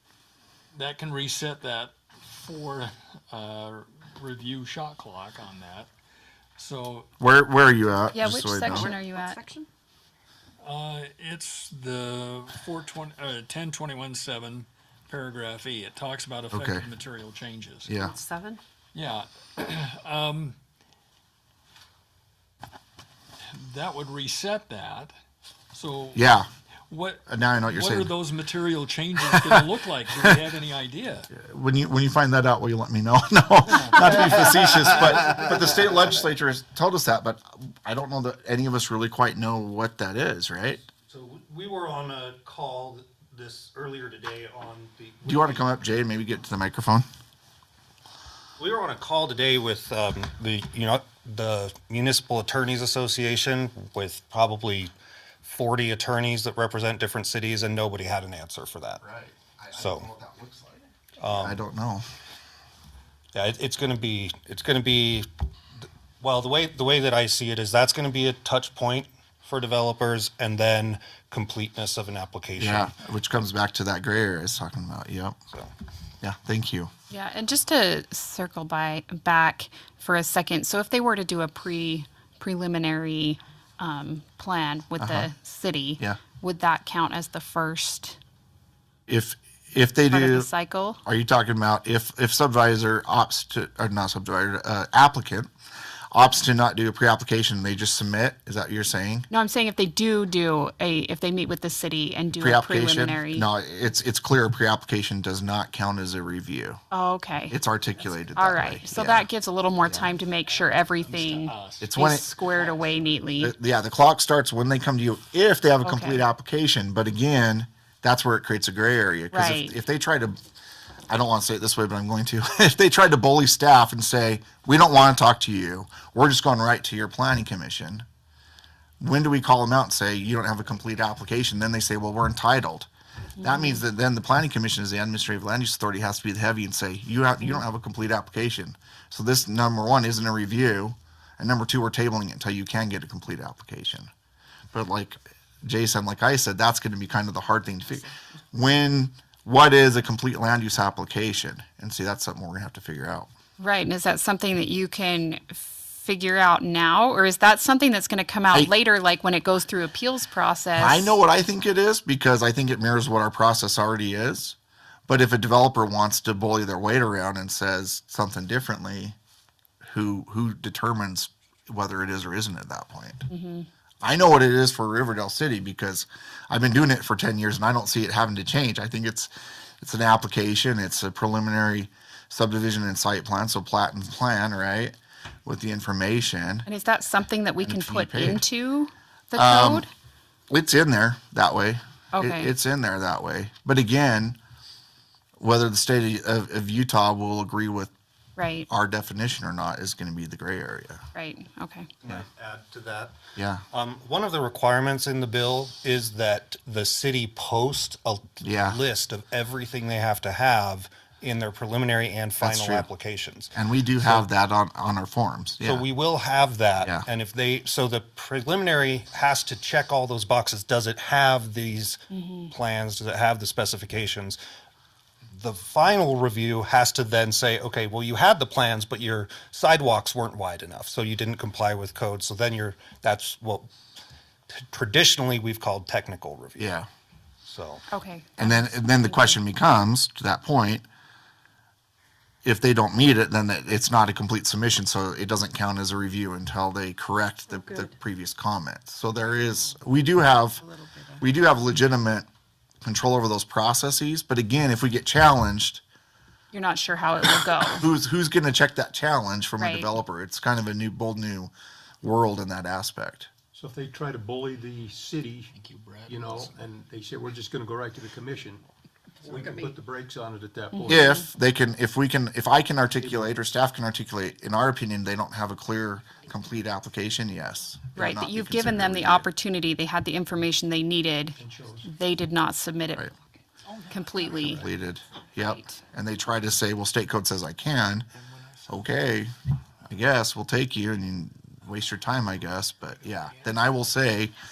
That can reset that four, uh, review shot clock on that. So, Where where are you at? Yeah, Just which so I know. section are you What at? section? uh, it's the four twenty, uh, ten twenty-one seven, paragraph E. It talks about Okay. affected material changes. Yeah. That's seven. Yeah. Um, that would reset that. So Yeah. what, Uh, Now I know what you're what are saying. those material changes gonna look like? Do we have any idea? when you when you find that out, will you let me know? no, not to be facetious, but but the state legislature has told us that, but I don't know that any of us really quite know what that is, right? So w- we were on a call this earlier today on the. Do you want to come up, Jay, and maybe get to the microphone? We were on a call today with um, the, you know, the Municipal Attorneys Association with probably forty attorneys that represent different cities, and nobody had an answer for that. I, So- don't know what that looks like. I don't know. Yeah, it, it's going to be, it's going to be, well, the way the way that I see it is that's going to be a touch point for developers, and then completeness of an application. Yeah, which comes back to that gray area I was talking about. Yep. So. Yeah. Thank you. Yeah, and just to circle by back for a second. So if they were to do a pre preliminary um, plan with the city, Uh-huh. Yeah. would that count as the first If if they part of do, the cycle? Are you talking about if if subvisor opts to or not subvisor uh, applicant opts to not do a pre-application, they just submit? Is that what you're saying? No, I'm saying if they do do a if they meet with the city and do a Pre-application? preliminary. No, it's it's clear. Pre-application does not count as a review. Oh, okay. It's articulated. All that right. way. So Yeah. that gives a little more time to make sure everything it's when is it, squared away neatly. yeah the clock starts when they come to you if they have a Okay. complete application. But again, that's where it creates a gray area because Right. if, if they try to. I don't want to say it this way, but I'm going to. If they tried to bully staff and say, we don't want to talk to you, we're just going right to your planning commission, when do we call them out and say, you don't have a complete application? Then they say, well, we're entitled. That means that then the planning commission is the administrative land use authority has to be the heavy and say, you have, you don't have a complete application. So this number one isn't a review. And number two, we're tabling it until you can get a complete application. But like Jason, like I said, that's going to be kind of the hard thing to figure. When, what is a complete land use application? And see, that's something we're going to have to figure out. Right, and is that something that you can figure out now, or is that something that's going to come out I- later, like when it goes through appeals process? I know what I think it is because I think it mirrors what our process already is. But if a developer wants to bully their weight around and says something differently, who who determines whether it is or isn't at that point? I know what it is for Riverdale City because I've been doing it for ten years and I don't see it having to change. I think it's it's an application, it's a preliminary subdivision and site plan, so plat and plan, right? With the information. And is that something that we can to be put paid. into the Um, code? it's in there that way. It- Okay. it's in there that way. But again, whether the state of, of Utah will agree with Right, our definition or not is going to be the gray area. right, okay. Add to that. Yeah. Um, one of the requirements in the bill is that the city post a Yeah. list of everything they have to have in their preliminary and final true. applications. And we do have that on, on our forms. Yeah. So we will have that. Yeah. And if they, so the preliminary has to check all those boxes. Does it have these plans? Does it have the specifications? The final review has to then say, okay, well, you had the plans, but your sidewalks weren't wide enough. So you didn't comply with code. So then you're, that's what traditionally we've called technical review. yeah. So. Okay. And then, and then the question becomes to that point, if they don't meet it, then it- it's not a complete submission. So it doesn't count as a review until they correct the, the previous comments. So there is, we do have, we do have legitimate control over those processes. But again, if we get challenged, You're not sure how it will go. who's, who's going to check that challenge from a Right. developer? It's kind of a new, bold new world in that aspect. So if they try to bully the city, you, Brad. you know, and they say, we're just gonna go right to the commission, we can put the brakes on it at that point. if they can if we can if i can articulate or staff can articulate in our opinion they don't have a clear complete application yes it would Right, not but be you've given considered them the review. opportunity, they had the information they needed. They did not submit it completely. completed yep Right. and they try to say well state code says i can okay i guess we'll take you and you waste your time i guess but Mm-hmm. yeah then i will say